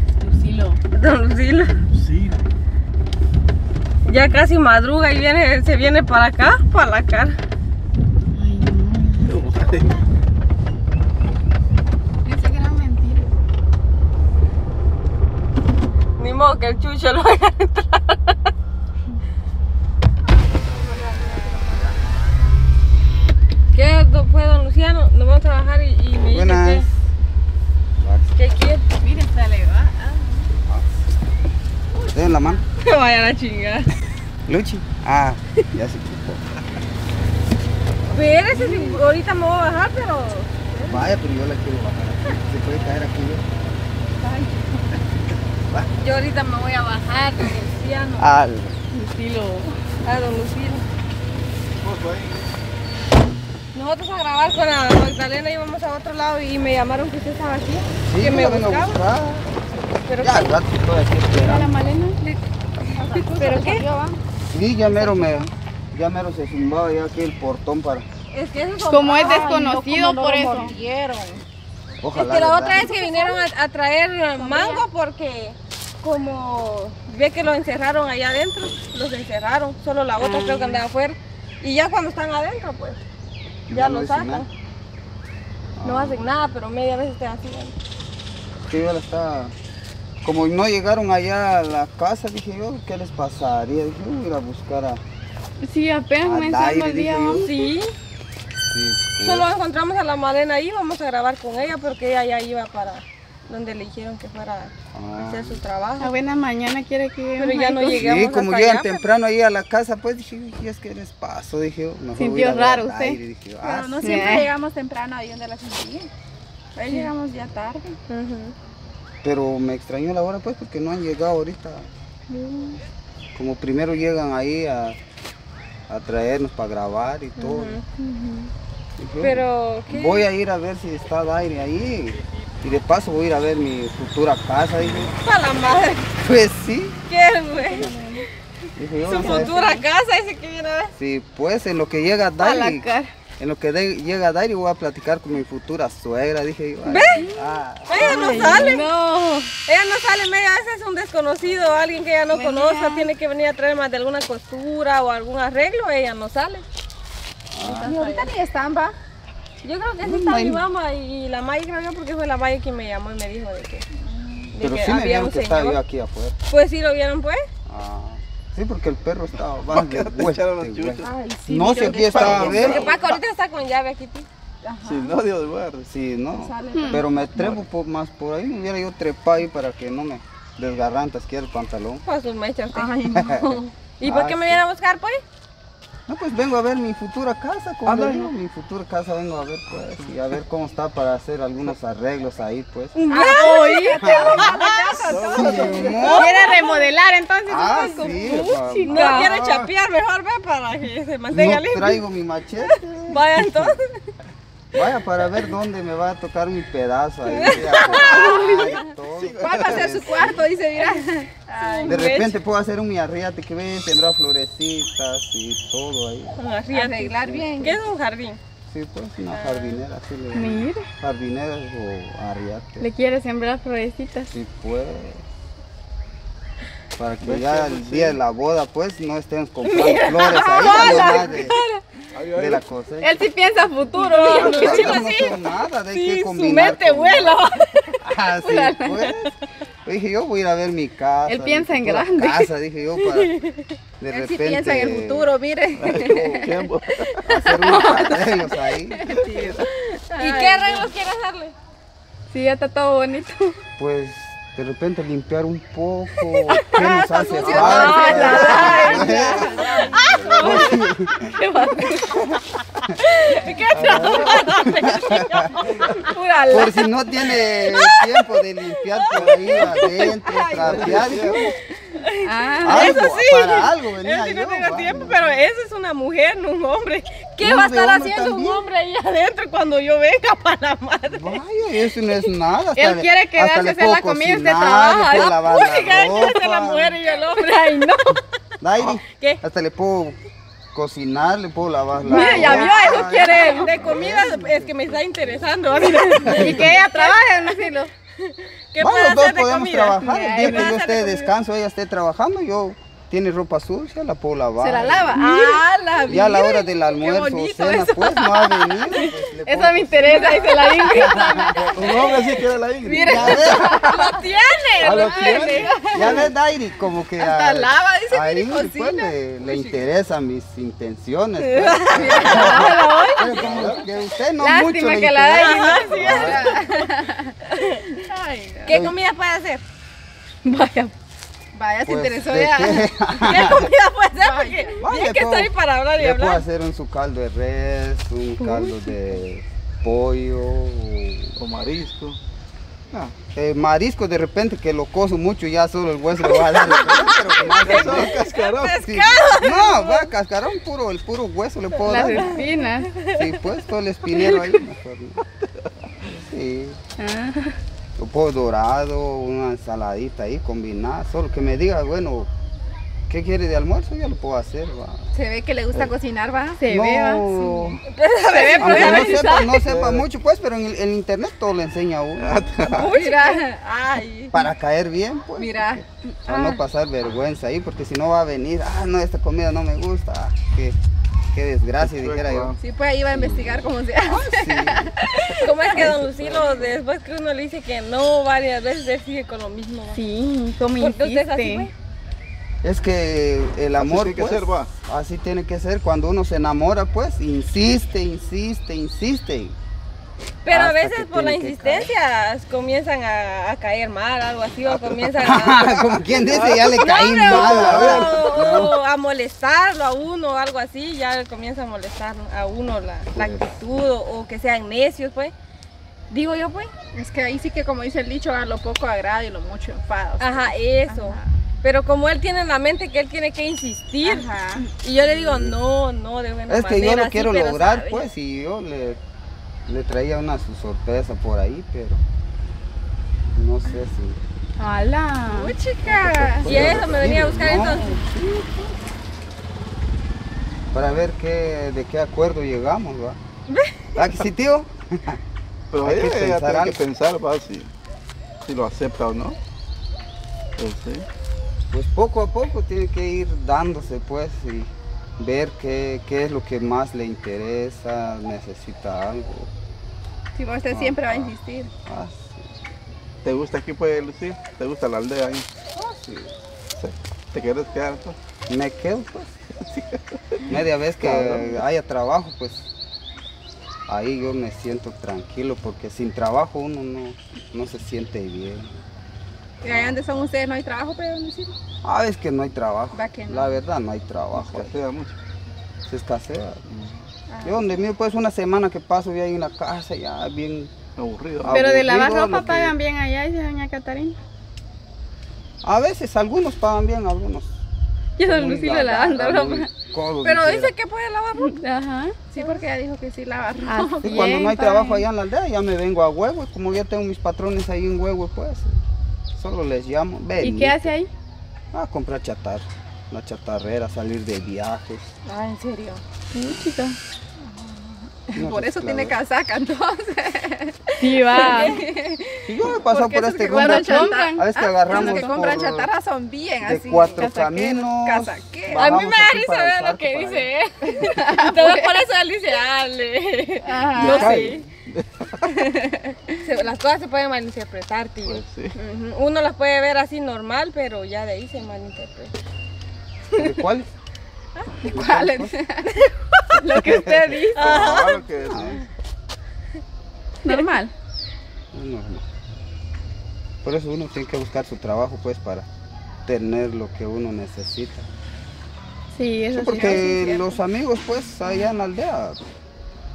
Lucilo. Don Lucilo. Sí. Ya casi madruga y viene, se viene para acá, para la cara. Ay, no. Pensé que era mentira. Ni modo que el chucho lo vaya a entrar. ¿Qué fue don Luciano? Nos vamos a trabajar y, y me dice Buenas. Que, ¿qué quiere. Miren, sale, va. Den la mano. Que vayan a chingar. Luchi. Ah, ya se quitó. Espérese, si ahorita me voy a bajar, pero... Vaya, pero yo la quiero bajar aquí. Se puede caer aquí yo. Yo ahorita me voy a bajar, don Luciano. Ah, Lucilo. A don Luciano. Nosotros a grabar con la Magdalena íbamos a otro lado y me llamaron que usted estaba aquí. sí, que me la vengo a buscaba. buscar. ¿Pero Ya, al rato estoy aquí ¿Era la malena? ¿Pero qué? Sí, ya mero me... Ya mero se zumbaba ya aquí el portón para... Es que eso Como es desconocido, por eso. Es Ojalá. que la otra vez que vinieron a, a traer mango porque como ve que lo encerraron allá adentro, los encerraron, solo la otra creo que andaba afuera. Y ya cuando están adentro, pues, ya no sacan. nada. No hacen nada, pero media vez están haciendo. Sí, está... Como no llegaron allá a la casa, dije yo, ¿qué les pasaría? Dije, yo voy a ir a buscar a... Sí, apenas aire, el día. Sí, solo encontramos a la Malena ahí, vamos a grabar con ella porque ella ya iba para donde le dijeron que fuera a Ah. hacer su La trabajo. buena mañana quiere que Pero ya no llegamos Sí, como hasta llegan allá, pues. temprano ahí a la casa, pues dije, "Uy, es que les paso, dije mejor Sintió voy a raro usted. aire", dije yo, ah, Pero no sí. siempre Eh. llegamos temprano ahí donde la sentí. Ahí llegamos ya tarde. Pero me extrañó la hora, pues, porque no han llegado ahorita. Como primero llegan ahí a, a traernos para grabar y todo. Dije, yo, Pero, ¿qué? Voy a ir a ver si está el aire ahí. Y de paso voy a ir a ver mi futura casa, dije. Para la madre, Pues sí, qué güey. dije yo. Su futura casa, dice que viene a ver. Sí, pues en lo que llega A Dairi, en lo que de- llega Dairi voy a platicar con mi futura suegra, dije yo. ay, ah, Ella no sale. No. Ella no sale media vez es un desconocido, alguien que ella no conoce, tiene que venir a traer más de alguna costura o algún arreglo, ella no sale. Y ahorita ni están, va. Yo creo que sí está mi mamá y la Maya creo yo porque fue la Maya quien me llamó y me dijo de que, de pero que sí me había vieron un que estaba yo señor. aquí afuera. Pues sí lo vieron pues. Ah, sí, porque el perro estaba más de vuelta, güey. Ay, sí. No sé aquí estaba Porque ver. Paco ahorita está con llave aquí. tío. Sin odio de barrio. Sí, no. Sale. Pero me trepo por- más por ahí, me hubiera yo trepado ahí para que no me desgarrantas aquí el pantalón. Para sus mechas. Ay, no. ¿Y por Ah, qué me sí. viene a buscar pues? No, pues vengo a ver mi futura casa, como digo, mi futura casa vengo a ver pues, y a ver cómo está para hacer algunos arreglos ahí pues. Quiere remodelar entonces. Ah, poco. sí, No quiere chapear, mejor ve para que se mantenga No limpio. traigo mi machete. Vaya entonces. Vaya para ver dónde me va a tocar mi pedazo ahí. ¿Cuál va a ser su cuarto? Dice, mira. De repente puedo hacer un miarriate que ve, sembrar florecitas y todo ahí. Arríate. Arreglar bien. ¿Qué es un jardín? Sí, pues una jardinera, así le Mira, Jardinera o arriate. le quiere sembrar florecitas. Sí, pues. Para que ya el día de la boda, pues, no estemos comprando flores ahí, además de, de la cosecha. Él sí piensa futuro. Pero yo no sé nada de qué Sí, su combinar. mente con- vuela. Ah, sí, pues. Dije yo voy a ir a ver mi casa. Él piensa en grande. casa, dije yo, para de Él repente. sí piensa en el futuro, mire. Tiempo. Hacer unos arreglos ahí. ¿Y qué arreglos quiere hacerle? Sí, ya está todo bonito. Pues de repente limpiar un poco. ¿Qué nos hace sucio. Pura la- Por si no tiene tiempo de limpiar por ahí adentro, trapear. Ah, algo, eso sí. Para algo venía yo. no tengo tiempo, pero eso es una mujer, no un hombre. ¿Qué Un va a estar haciendo un también. hombre ahí adentro cuando yo venga para la madre? Vaya, eso no es nada. hasta Él le- quiere quedarse hacer la comida y usted trabaja. la ¿qué hace la ropa. mujer y el hombre? Ay, no. Dairi, ¿Qué? Hasta le puedo cocinar, le puedo lavar la Mira, ya vio, eso ropa. quiere él. De comida es que me está interesando. Y que ella trabaje en asilo. ¿Qué Bueno, puede los dos hacer de podemos comida? trabajar. El Ay, día ¿qué que puede yo esté de descanso, ella esté trabajando, yo tiene ropa sucia, la puedo lavar. Se la lava. Ah, la Ya a la hora del almuerzo, bonito cena, eso. pues no ha venido. pues, le Esa me interesa, dice la Ingrid. Un hombre así queda la Ingrid. Mire, Ya ves, ¡Lo tiene! Ah, lo lo tiene. tiene. ya ves, Dairi, como que Hasta a, lava, dice, a Ingrid, pues, le, le interesan mis intenciones. pues. Pero como que usted no mucho Lástima le que la interesa. Dairi Ay, no. ¿Qué comida puede hacer? Vaya. Vaya, se Pues, interesó ¿de ya. qué? ¿Qué comida puede hacer? Porque Vaya, bien que puedo- estoy para hablar y Le puedo hablar. hacer un su caldo de res, un caldo de pollo, o- O marisco. Ah, eh, marisco de repente que lo coso mucho ya solo el hueso le va a dar. pero más de solo cascarón. Sí. No, va cascarón puro, el puro hueso le puedo Las dar. espinas. Sí, pues todo el espinero ahí. mejor no. Sí, Ah. Puedo dorado, una ensaladita ahí combinada, solo que me diga, bueno, ¿qué quiere de almuerzo? Ya lo puedo hacer, va. Se ve que le gusta cocinar, va. Se ve, va. Se ve, pero no sepa, no sepa mucho, pues, pero en el, en internet todo le enseña a uno. Mira, Ay. Para caer bien, pues. mira. Para no pasar vergüenza ahí, porque si no va a venir, ah, no, esta comida no me gusta, ah, qué, qué desgracia, dijera yo. Sí, pues ahí va a investigar cómo se hace. Sí. ¿Cómo es que don Lucilo, después que uno le dice que no varias veces, él sigue con lo mismo? Sí, como así, insiste. Es que el amor, tiene que pues, ser, va. así tiene que ser. Cuando uno se enamora, pues, insiste, insiste, insiste. Pero a veces por la insistencia comienzan a, a caer mal, algo así, o comienzan a... Como quien dice, ya le caí No, mal. a ver. o, o a molestarlo a uno o algo así, ya comienza a molestar a uno la, la Pues. actitud o, o que sean necios, pues. Digo yo, pues. Es que ahí sí que como dice el dicho, a lo poco agrada y lo mucho enfada. o sea. Ajá, eso. Ajá. Pero como él tiene en la mente que él tiene que insistir, Ajá. y yo le digo, no, no, de buena Es que yo manera, lo quiero lograr, sabe. pues, y yo le, le traía una su sorpresa por ahí, pero no sé si... ¡Hala! Uy, chica. Y eso me venía a buscar No, entonces. sí, Para ver qué, de qué acuerdo llegamos, ¿va? ¿Ah, que sí, tío? Pero Hay ella, que ella pensar tiene que pensar, va, si, si lo acepta o no. Pues sí. Pues poco a poco tiene que ir dándose, pues, y ver qué, qué es lo que más le interesa, necesita algo. Si vos usted siempre va a insistir. Ah, sí. ¿Te gusta aquí, pues, Lucía? ¿Te gusta la aldea ahí? Sí. Sí. ¿Te quieres quedar? pues? Me quedo, pues. Media vez que haya trabajo, pues, ahí yo me siento tranquilo, porque sin trabajo uno no, no se siente bien. Y ahí donde son ustedes no hay trabajo, pero sirve. Ah, es que no hay trabajo. Va que no. La verdad, no hay trabajo. Escasea mucho. Se escasea. Ah. Yo donde mío, pues, una semana que paso ya ahí en la casa, ya bien Aburrido. Pero de lavar aburrido ropa que- pagan bien allá, dice doña Catarina. A veces algunos pagan bien, algunos. Y don Lucilo lavando ropa. Pero dice que puede lavar ropa. Ajá. Sí, porque ella dijo que sí lava ropa. Ah, Sí, bien, cuando no hay trabajo allá en la aldea, ya me vengo a huevo. y Como ya tengo mis patrones ahí en huevo, pues solo les llamo. ¿Y qué hace ahí? A comprar chatarra. La chatarrera, salir de viajes. Ah, en serio. Sí, chica. No Por eso tiene casaca entonces. Sí, va. Sí, yo he pasado Porque por este compran. A veces que Ah, agarramos Los que compran chatarra son bien de así. cuatro caminos. casaqueros. A mí me da risa ver lo que dice él. Entonces por eso él dice, ale. Ajá. No sé. Se- Las cosas se pueden malinterpretar, tío. Pues sí. Uno las puede ver así normal, pero ya de ahí se malinterpreta. ¿De cuáles? ¿Cuál es? Lo que usted dice. Ah, lo que normal. Por eso uno tiene que buscar su trabajo, pues, para tener lo que uno necesita. Sí, eso sí. Porque los amigos, pues, allá en la aldea,